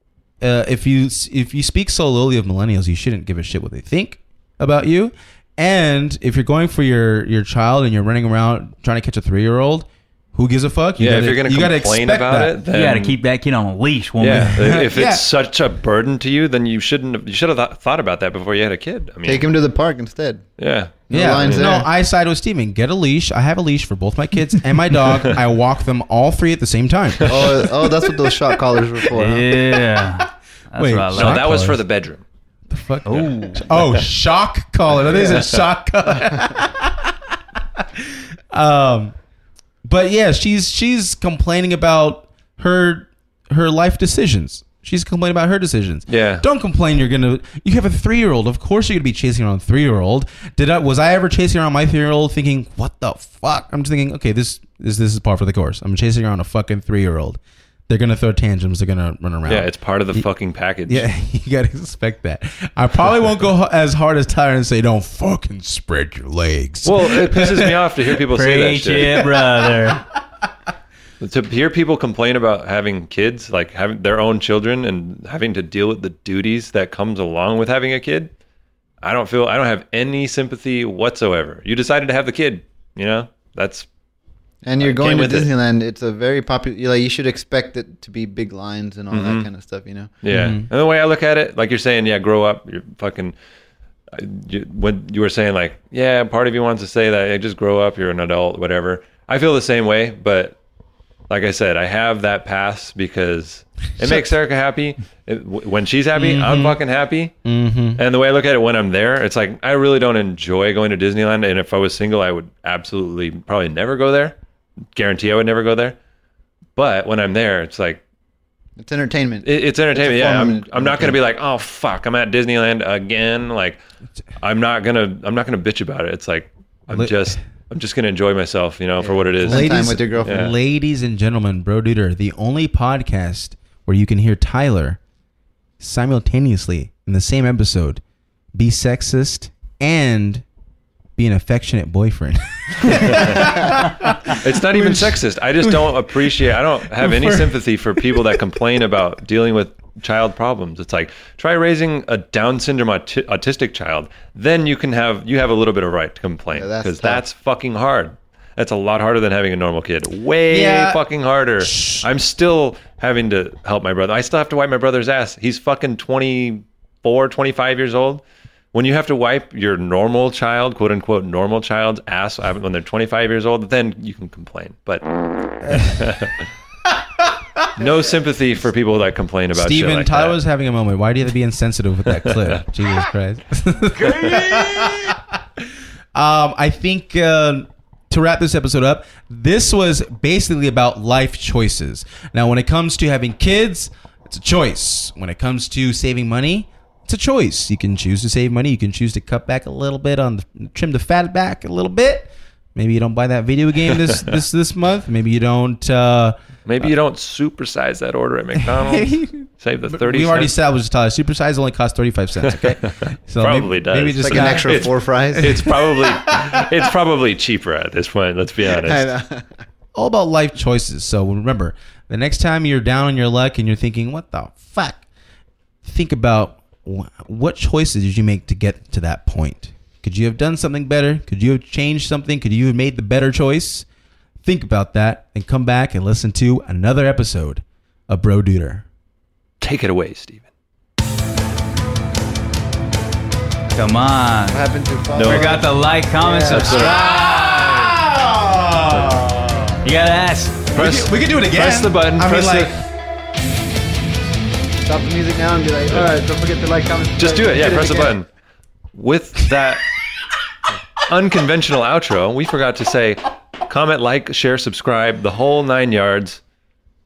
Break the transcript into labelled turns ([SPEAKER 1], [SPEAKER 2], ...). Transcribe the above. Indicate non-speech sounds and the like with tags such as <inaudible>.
[SPEAKER 1] uh, if you if you speak so lowly of millennials, you shouldn't give a shit what they think about you. And if you're going for your your child and you're running around trying to catch a three year old, who gives a fuck? You
[SPEAKER 2] yeah, if
[SPEAKER 1] gotta-
[SPEAKER 2] you're going
[SPEAKER 1] you
[SPEAKER 2] to
[SPEAKER 1] gotta
[SPEAKER 2] complain
[SPEAKER 1] expect
[SPEAKER 2] about
[SPEAKER 1] that.
[SPEAKER 2] it, then
[SPEAKER 3] you got to keep that kid on a leash, woman. <laughs>
[SPEAKER 2] Yeah,
[SPEAKER 1] <laughs>
[SPEAKER 2] if it's
[SPEAKER 1] Yeah.
[SPEAKER 2] such a burden to you, then you shouldn't. Have, you should have th- thought about that before you had a kid. I mean,
[SPEAKER 4] Take him to the park instead.
[SPEAKER 2] yeah,
[SPEAKER 4] No
[SPEAKER 1] yeah,
[SPEAKER 4] lines
[SPEAKER 1] no,
[SPEAKER 4] there.
[SPEAKER 1] I side with Steven. Get a leash. I have a leash for both my kids and my
[SPEAKER 4] <laughs>
[SPEAKER 1] dog. I walk them all three at the same time.
[SPEAKER 4] Oh, oh, that's what those shot collars were for. Huh?
[SPEAKER 3] Yeah. That's
[SPEAKER 1] Wait,
[SPEAKER 3] what I
[SPEAKER 1] so
[SPEAKER 2] No,
[SPEAKER 3] like.
[SPEAKER 2] that was for
[SPEAKER 1] colours.
[SPEAKER 2] the bedroom.
[SPEAKER 1] The fuck? <laughs> Oh, shock collar. That is a shock collar. <laughs> um, but yeah, she's she's complaining about her her life decisions. She's complaining about her decisions.
[SPEAKER 2] Yeah.
[SPEAKER 1] Don't complain. You're gonna. You have a three year old. Of course you're gonna be chasing around a three year old. Did I was I ever chasing around my three year old thinking what the fuck? I'm just thinking okay this is this is par for the course. I'm chasing around a fucking three year old. They're gonna throw tantrums. They're gonna run around.
[SPEAKER 2] Yeah, it's part of the fucking package.
[SPEAKER 1] Oh. Yeah, <laughs> you gotta expect that. I probably won't go h- as hard as Tyron and say, "Don't fucking spread your legs."
[SPEAKER 2] Well, it pisses me off to hear people say that
[SPEAKER 3] Preach
[SPEAKER 2] shit.
[SPEAKER 3] it, brother.
[SPEAKER 2] To hear people complain about having kids, like having their own children and having to deal with the duties that comes along with having a kid, I don't feel I don't have any sympathy whatsoever. You decided to have the kid, you know? That's
[SPEAKER 4] And you're
[SPEAKER 2] came
[SPEAKER 4] going to
[SPEAKER 2] with it.
[SPEAKER 4] Disneyland. It's a very popular. Like you should expect it to be big lines and all
[SPEAKER 2] Mm-hmm.
[SPEAKER 4] that kind of stuff. You know.
[SPEAKER 2] yeah. And the way I look at it, like you're saying, yeah, grow up, you're fucking I- you, when you were saying like, yeah, part of you wants to say that, yeah, just grow up, you're an adult, whatever. I feel the same way, but like I said, I have that pass because it makes Erica happy. It, w- when she's happy, I'm fucking happy. Mm-hmm. And the way I look at it when I'm there, it's like I really don't enjoy going to Disneyland. And if I was single, I would absolutely probably never go there. Guarantee I would never go there. But when I'm there, it's like
[SPEAKER 4] It's entertainment.
[SPEAKER 2] it, it's entertainment.
[SPEAKER 4] It's a
[SPEAKER 2] yeah,
[SPEAKER 4] form
[SPEAKER 2] I'm,
[SPEAKER 4] of
[SPEAKER 2] I'm not gonna be like, oh fuck, I'm at Disneyland again. Like, I'm not gonna I'm not gonna bitch about it. It's like I'm
[SPEAKER 1] Li-
[SPEAKER 2] just I'm just gonna enjoy myself, you know, for what it is.
[SPEAKER 4] Late-
[SPEAKER 1] ladies,
[SPEAKER 4] time with your girlfriend.
[SPEAKER 2] Yeah.
[SPEAKER 1] ladies and gentlemen, Bro Duder, the only podcast where you can hear Tyler simultaneously in the same episode be sexist and be an affectionate boyfriend. <laughs>
[SPEAKER 2] It's not even sexist. I just don't appreciate. I don't have any sympathy for people that
[SPEAKER 4] <laughs>
[SPEAKER 2] complain about dealing with child problems. It's like try raising a Down syndrome auti- autistic child, then you can have you have a little bit of right to complain
[SPEAKER 4] Yeah, that's
[SPEAKER 2] because
[SPEAKER 4] tough.
[SPEAKER 2] that's fucking hard. That's a lot harder than having a normal kid. Way
[SPEAKER 1] Yeah.
[SPEAKER 2] fucking harder. I'm still having to help my brother. I still have to wipe my brother's ass. He's fucking 24, 25 years old. When you have to wipe your normal child, quote unquote, normal child's ass uh, when they're 25 years old, then you can complain. But <laughs> no sympathy for people that complain about shit
[SPEAKER 1] Steven,
[SPEAKER 2] like
[SPEAKER 1] Tyler
[SPEAKER 2] that.
[SPEAKER 1] was having a moment. Why do you have to be insensitive with that clip?
[SPEAKER 2] <laughs>
[SPEAKER 1] Jesus Christ. <laughs> um, I think uh, to wrap this episode up, this was basically about life choices. Now, when it comes to having kids, it's a choice. When it comes to saving money, it's a choice. You can choose to save money. You can choose to cut back a little bit on the, trim the fat back a little bit. Maybe you don't buy that video game this
[SPEAKER 2] <laughs>
[SPEAKER 1] this this month. Maybe you don't. Uh, <laughs>
[SPEAKER 2] Maybe you don't supersize that order at McDonald's. Save the
[SPEAKER 1] But
[SPEAKER 2] thirty.
[SPEAKER 1] We've already
[SPEAKER 2] cents.
[SPEAKER 1] established, Tyler. Super size only costs thirty five cents.
[SPEAKER 2] <laughs>
[SPEAKER 1] Okay, so
[SPEAKER 2] Probably
[SPEAKER 1] maybe,
[SPEAKER 2] does.
[SPEAKER 1] Maybe just
[SPEAKER 4] like an
[SPEAKER 1] not-
[SPEAKER 4] extra
[SPEAKER 2] It's-
[SPEAKER 4] four fries.
[SPEAKER 2] It's <laughs> probably it's probably cheaper at this point. Let's be honest.
[SPEAKER 4] <laughs> I know.
[SPEAKER 1] all about life choices. So remember, the next time you're down on your luck and you're thinking, "What the fuck," think about wh- what choices did you make to get to that point. Could you have done something better? Could you have changed something? Could you have made the better choice? Think about that and come back and listen to another episode of Bro Duder.
[SPEAKER 2] Take it away, Steven.
[SPEAKER 3] Come on.
[SPEAKER 4] What happened to five?
[SPEAKER 3] Forgot to like, comment,
[SPEAKER 4] Yeah.
[SPEAKER 3] subscribe. You gotta ask.
[SPEAKER 2] Press,
[SPEAKER 1] We can do it again.
[SPEAKER 2] press the button.
[SPEAKER 1] I
[SPEAKER 2] press
[SPEAKER 1] mean,
[SPEAKER 2] the-
[SPEAKER 1] like,
[SPEAKER 4] Stop the music now and be like, all right, don't forget to like, comment.
[SPEAKER 2] just do it. Yeah,
[SPEAKER 4] Hit
[SPEAKER 2] press the
[SPEAKER 4] again.
[SPEAKER 2] button. With that unconventional outro, we forgot to say comment, like, share, subscribe, the whole nine yards.